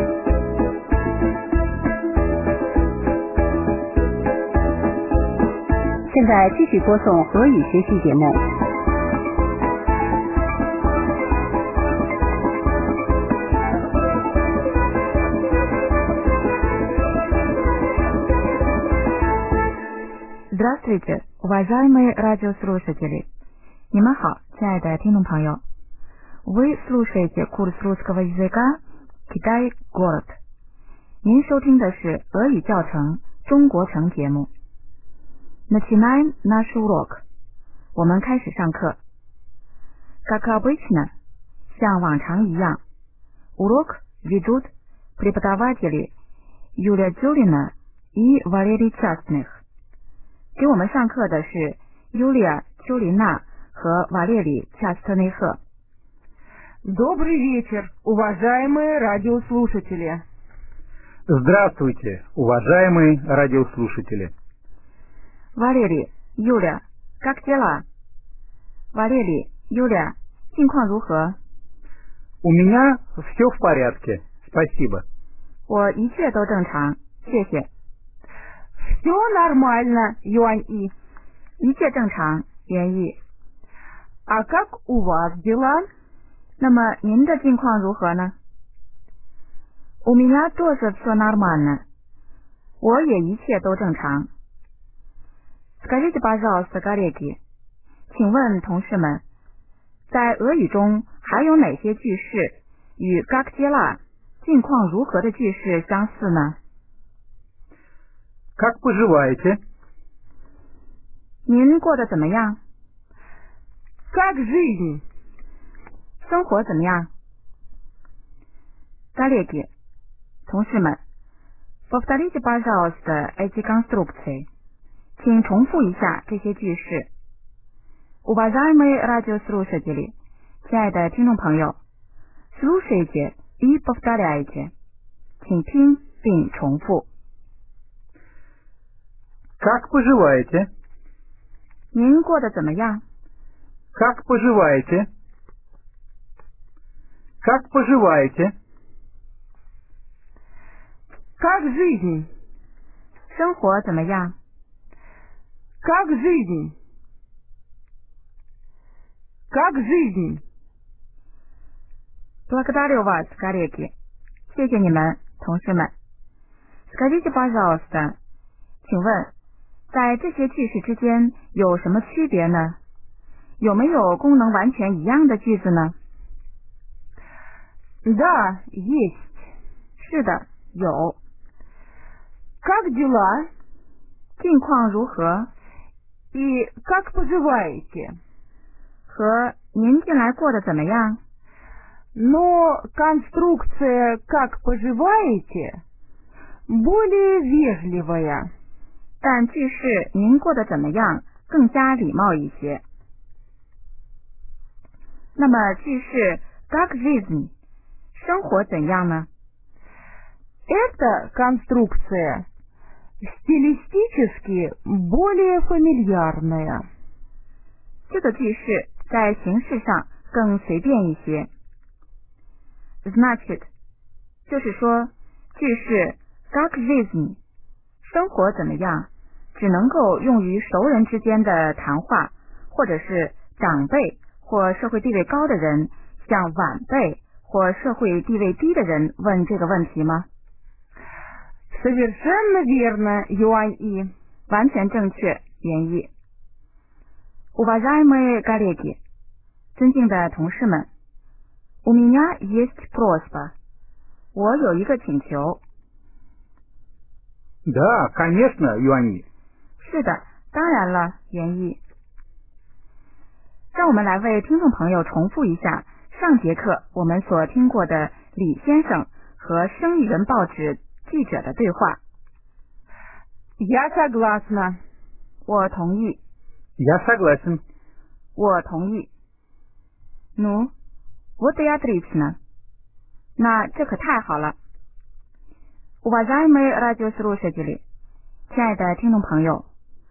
现在继续播送俄语学习节目。 Здравствуйте, уважаемые радиослушатели. 你们好，亲爱的听众朋友。Вы слушаете курс русского языка Китай город。您收听的是俄语教程《中国城》节目。Начинаем наш урок。我们开始上课。Как обычно，像往常一样，урок ведут преподаватели Юлия Дюлина и Валерий Частных。给我们上课的是尤利亚·丘林娜和瓦列里·恰斯特内赫。 Добрый вечер, уважаемые радиослушатели. Здравствуйте, уважаемые радиослушатели. Валерий, Юля, как дела? Валерий, Юля, 近况如何？ У меня все в порядке, спасибо. 我一切都正常，谢谢。 Все нормально, Юань И. 一切正常，啊袁毅。 А как у вас дела? 那么您的近况如何呢？У меня тоже все нормально。我也一切都正常。Скажите, пожалуйста, коллеги，请问同事们，在俄语中还有哪些句式与 g a k j e l a 近况如何的句式相似呢？ Как поживаете? 您过得怎么样？ Как жизнь? 生活怎么样 к о л л е г 同事们 п о в т о р и т е пожалуйста эти конструкции，请重复一下这些句式。Уважаемые радиослушатели，亲爱的听众朋友，слушайте и повторяйте，请听并重复。 Как поживаете? 您过得怎么样？ Как поживаете? Как поживаете? Как жизнь? 生活怎么样？ Как жизнь? Как жизнь? Благодарю вас, коллеги。谢谢你们，同事们。Скажите, пожалуйста，请问，在这些句式之间有什么区别呢？有没有功能完全一样的句子呢？ Да, есть. 是的，有。 Как дела? 近况如何？ И как поживаете? 和您近来过得怎么样？ Но конструкция «как поживаете» более вежливая. 但句式“您过得怎么样”更加礼貌一些。那么句式 “как жизнь” 生活怎样呢？ Эта конструкция стилистически более фамильярная. 这个句式在形式上更随便一些。Значит，就是说句式 “как жизнь” 生活怎么样，只能够用于熟人之间的谈话，或者是长辈或社会地位高的人向晚辈或社会地位低的人问这个问题吗？ Совершенно верно, Юань И. 完全正确，原意。Уважаемые коллеги，尊敬的同事们，У меня есть просьба，我有一个请求。 Да, конечно, Юани. 是的，当然了，原意。让我们来为听众朋友重复一下上节课我们所听过的李先生和《生意人》报纸记者的对话。 Я согласна. 我同意， Я согласен. 我同意。Ну, вот и отлично。那这可太好了。Уважаемые радиослушатели，亲爱的听众朋友